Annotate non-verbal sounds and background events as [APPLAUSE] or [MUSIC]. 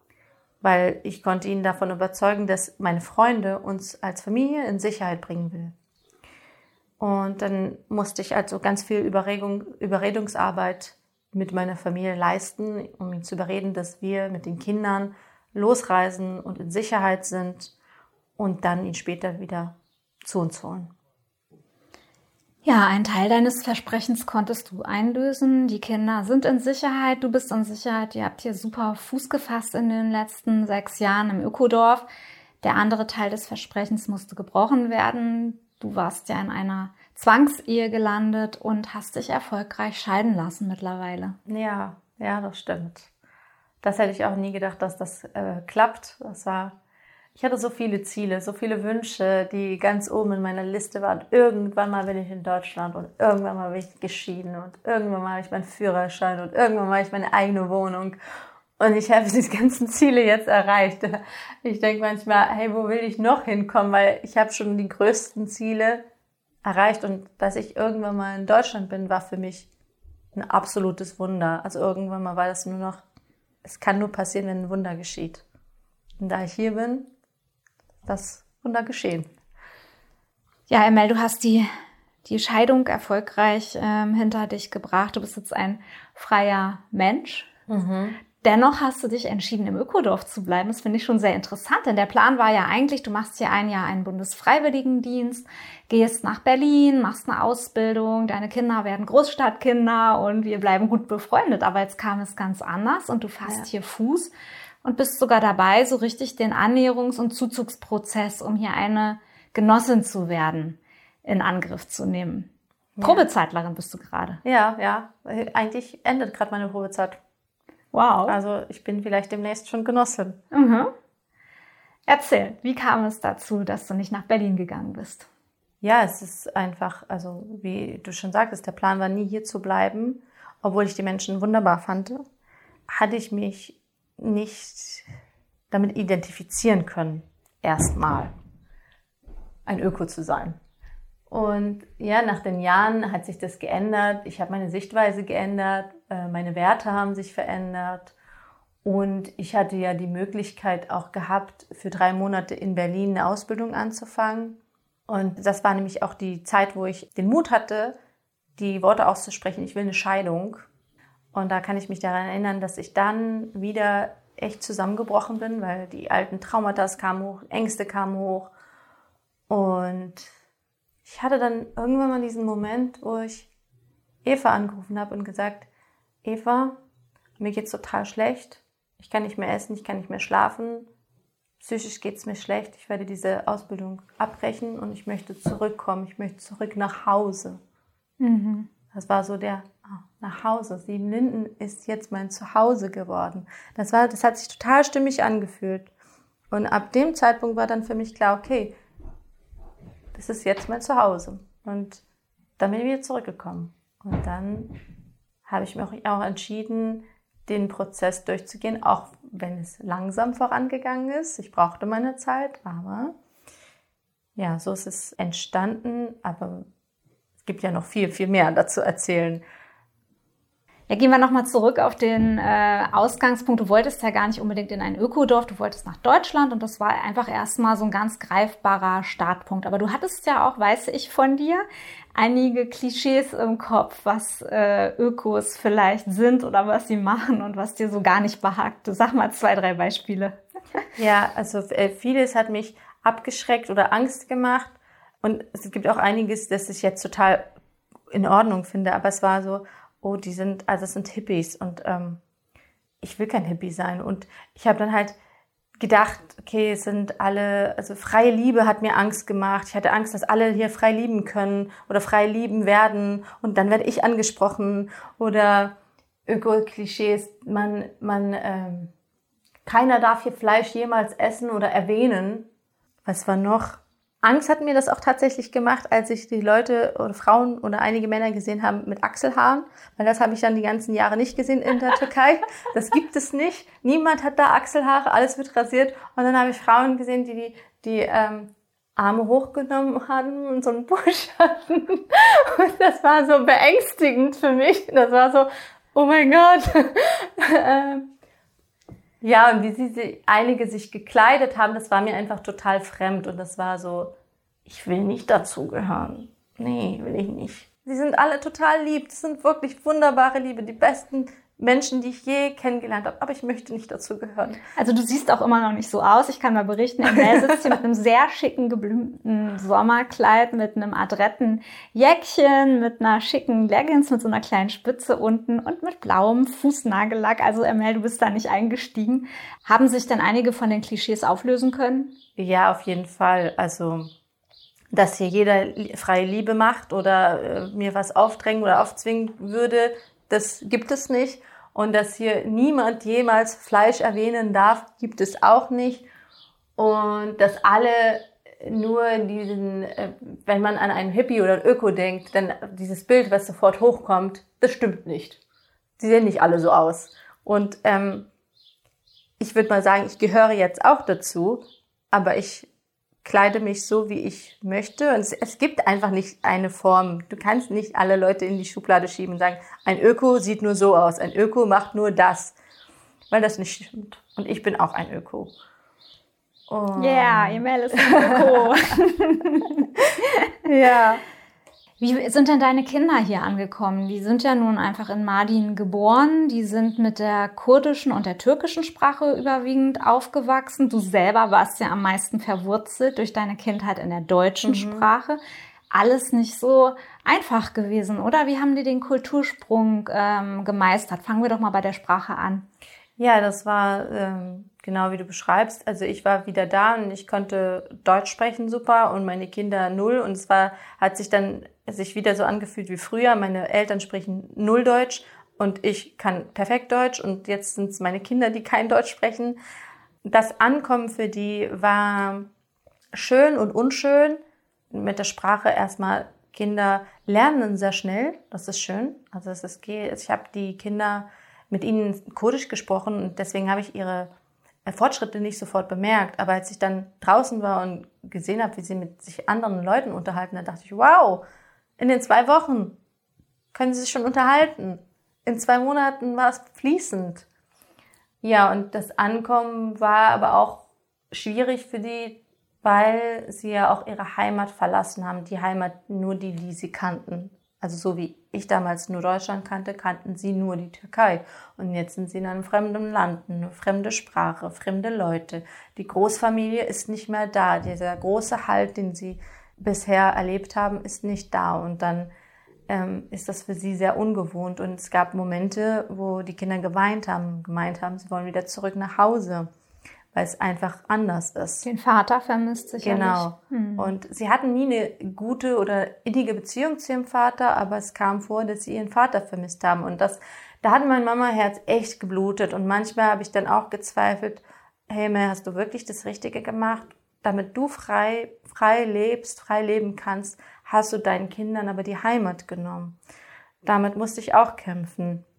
weil ich konnte ihn davon überzeugen, dass meine Freunde uns als Familie in Sicherheit bringen will. Und dann musste ich also ganz viel Überregung, Überredungsarbeit mit meiner Familie leisten, um ihn zu überreden, dass wir mit den Kindern losreisen und in Sicherheit sind und dann ihn später wieder zu uns holen. Ja, ein Teil deines Versprechens konntest du einlösen. Die Kinder sind in Sicherheit, du bist in Sicherheit. Ihr habt hier super Fuß gefasst in den letzten sechs Jahren im Ökodorf. Der andere Teil des Versprechens musste gebrochen werden. Du warst ja in einer Zwangsehe gelandet und hast dich erfolgreich scheiden lassen mittlerweile. Ja, ja, das stimmt. Das hätte ich auch nie gedacht, dass das äh, klappt. Das war ich hatte so viele Ziele, so viele Wünsche, die ganz oben in meiner Liste waren. Irgendwann mal bin ich in Deutschland und irgendwann mal bin ich geschieden und irgendwann mal habe ich meinen Führerschein und irgendwann mal habe ich meine eigene Wohnung. Und ich habe [LAUGHS] diese ganzen Ziele jetzt erreicht. Ich denke manchmal, hey, wo will ich noch hinkommen? Weil ich habe schon die größten Ziele erreicht und dass ich irgendwann mal in Deutschland bin, war für mich ein absolutes Wunder. Also irgendwann mal war das nur noch, es kann nur passieren, wenn ein Wunder geschieht. Und da ich hier bin, das Wunder geschehen. Ja, Emel, du hast die, die Scheidung erfolgreich ähm, hinter dich gebracht. Du bist jetzt ein freier Mensch. Mhm. Dennoch hast du dich entschieden, im Ökodorf zu bleiben. Das finde ich schon sehr interessant, denn der Plan war ja eigentlich, du machst hier ein Jahr einen Bundesfreiwilligendienst, gehst nach Berlin, machst eine Ausbildung, deine Kinder werden Großstadtkinder und wir bleiben gut befreundet. Aber jetzt kam es ganz anders und du fasst ja. hier Fuß und bist sogar dabei, so richtig den Annäherungs- und Zuzugsprozess, um hier eine Genossin zu werden, in Angriff zu nehmen. Ja. Probezeitlerin bist du gerade. Ja, ja. Eigentlich endet gerade meine Probezeit. Wow. Also ich bin vielleicht demnächst schon Genossin. Mhm. Erzähl, wie kam es dazu, dass du nicht nach Berlin gegangen bist? Ja, es ist einfach, also wie du schon sagtest, der Plan war nie hier zu bleiben, obwohl ich die Menschen wunderbar fand, hatte ich mich nicht damit identifizieren können, erstmal ein Öko zu sein. Und ja, nach den Jahren hat sich das geändert. Ich habe meine Sichtweise geändert, äh, meine Werte haben sich verändert. Und ich hatte ja die Möglichkeit auch gehabt, für drei Monate in Berlin eine Ausbildung anzufangen. Und das war nämlich auch die Zeit, wo ich den Mut hatte, die Worte auszusprechen, ich will eine Scheidung. Und da kann ich mich daran erinnern, dass ich dann wieder echt zusammengebrochen bin, weil die alten Traumata kamen hoch, Ängste kamen hoch. Und ich hatte dann irgendwann mal diesen Moment, wo ich Eva angerufen habe und gesagt, Eva, mir geht's total schlecht. Ich kann nicht mehr essen, ich kann nicht mehr schlafen. Psychisch geht's mir schlecht. Ich werde diese Ausbildung abbrechen und ich möchte zurückkommen. Ich möchte zurück nach Hause. Mhm. Das war so der nach Hause. Sieben Linden ist jetzt mein Zuhause geworden. Das war, das hat sich total stimmig angefühlt. Und ab dem Zeitpunkt war dann für mich klar, okay, das ist jetzt mein Zuhause. Und dann bin ich wieder zurückgekommen. Und dann habe ich mich auch entschieden, den Prozess durchzugehen, auch wenn es langsam vorangegangen ist. Ich brauchte meine Zeit, aber ja, so ist es entstanden. Aber es gibt ja noch viel, viel mehr dazu erzählen. Ja, gehen wir nochmal zurück auf den äh, Ausgangspunkt. Du wolltest ja gar nicht unbedingt in ein Ökodorf, du wolltest nach Deutschland und das war einfach erstmal so ein ganz greifbarer Startpunkt. Aber du hattest ja auch, weiß ich von dir, einige Klischees im Kopf, was äh, Ökos vielleicht sind oder was sie machen und was dir so gar nicht behagt. Sag mal zwei, drei Beispiele. [LAUGHS] Ja, also äh, vieles hat mich abgeschreckt oder Angst gemacht und es gibt auch einiges, das ich jetzt total in Ordnung finde, aber es war so, oh, die sind, also es sind Hippies und ähm, ich will kein Hippie sein. Und ich habe dann halt gedacht, okay, es sind alle, also freie Liebe hat mir Angst gemacht. Ich hatte Angst, dass alle hier frei lieben können oder frei lieben werden und dann werde ich angesprochen oder Öko-Klischees, man, man, ähm, keiner darf hier Fleisch jemals essen oder erwähnen. Was war noch? Angst hat mir das auch tatsächlich gemacht, als ich die Leute oder Frauen oder einige Männer gesehen haben mit Achselhaaren, weil das habe ich dann die ganzen Jahre nicht gesehen in der Türkei. [LAUGHS] Das gibt es nicht. Niemand hat da Achselhaare, alles wird rasiert. Und dann habe ich Frauen gesehen, die die, die ähm, Arme hochgenommen hatten und so einen Busch hatten. [LAUGHS] Und das war so beängstigend für mich. Das war so, oh mein Gott. [LAUGHS] Ja, und wie sie einige sich gekleidet haben, das war mir einfach total fremd und das war so, ich will nicht dazugehören. Nee, will ich nicht. Sie sind alle total lieb, das sind wirklich wunderbare Liebe, die besten Menschen, die ich je kennengelernt habe, aber ich möchte nicht dazu gehören. Also du siehst auch immer noch nicht so aus. Ich kann mal berichten, er sitzt hier mit einem sehr schicken geblümten Sommerkleid, mit einem adretten Jäckchen, mit einer schicken Leggings, mit so einer kleinen Spitze unten und mit blauem Fußnagellack. Also Emel, du bist da nicht eingestiegen. Haben sich denn einige von den Klischees auflösen können? Ja, auf jeden Fall. Also dass hier jeder freie Liebe macht oder äh, mir was aufdrängen oder aufzwingen würde, das gibt es nicht. Und dass hier niemand jemals Fleisch erwähnen darf, gibt es auch nicht. Und dass alle nur diesen, äh, wenn man an einen Hippie oder ein Öko denkt, dann dieses Bild, was sofort hochkommt, das stimmt nicht. Sie sehen nicht alle so aus. Und ähm, ich würde mal sagen, ich gehöre jetzt auch dazu, aber ich kleide mich so, wie ich möchte. Und es, es, gibt einfach nicht eine Form. Du kannst nicht alle Leute in die Schublade schieben und sagen, ein Öko sieht nur so aus, ein Öko macht nur das. Weil das nicht stimmt. Und ich bin auch ein Öko. Ja, yeah, Emel ist ein Öko. [LAUGHS] [LAUGHS] ja. Wie sind denn deine Kinder hier angekommen? Die sind ja nun einfach in Mardin geboren. Die sind mit der kurdischen und der türkischen Sprache überwiegend aufgewachsen. Du selber warst ja am meisten verwurzelt durch deine Kindheit in der deutschen mhm. Sprache. Alles nicht so einfach gewesen, oder? Wie haben die den Kultursprung ähm, gemeistert? Fangen wir doch mal bei der Sprache an. Ja, das war ähm, genau wie du beschreibst. Also ich war wieder da und ich konnte Deutsch sprechen super und meine Kinder null. Und es war, hat sich dann sich wieder so angefühlt wie früher. Meine Eltern sprechen null Deutsch und ich kann perfekt Deutsch und jetzt sind es meine Kinder, die kein Deutsch sprechen. Das Ankommen für die war schön und unschön. Mit der Sprache erstmal Kinder lernen sehr schnell. Das ist schön. Also es ist, ich habe die Kinder mit ihnen Kurdisch gesprochen und deswegen habe ich ihre Fortschritte nicht sofort bemerkt. Aber als ich dann draußen war und gesehen habe, wie sie mit sich anderen Leuten unterhalten, da dachte ich, wow, in den zwei Wochen können sie sich schon unterhalten. In zwei Monaten war es fließend. Ja, und das Ankommen war aber auch schwierig für die, weil sie ja auch ihre Heimat verlassen haben. Die Heimat nur die, die sie kannten. Also so wie ich damals nur Deutschland kannte, kannten sie nur die Türkei. Und jetzt sind sie in einem fremden Land, eine fremde Sprache, fremde Leute. Die Großfamilie ist nicht mehr da. Dieser große Halt, den sie bisher erlebt haben, ist nicht da. Und dann ähm, ist das für sie sehr ungewohnt. Und es gab Momente, wo die Kinder geweint haben, gemeint haben, sie wollen wieder zurück nach Hause, weil es einfach anders ist. Den Vater vermisst sich Genau. Hm. Und sie hatten nie eine gute oder innige Beziehung zu ihrem Vater, aber es kam vor, dass sie ihren Vater vermisst haben. Und das, da hat mein Mama-Herz echt geblutet. Und manchmal habe ich dann auch gezweifelt, hey, Mel, hast du wirklich das Richtige gemacht? Damit du frei, frei lebst, frei leben kannst, hast du deinen Kindern aber die Heimat genommen. Damit musste ich auch kämpfen.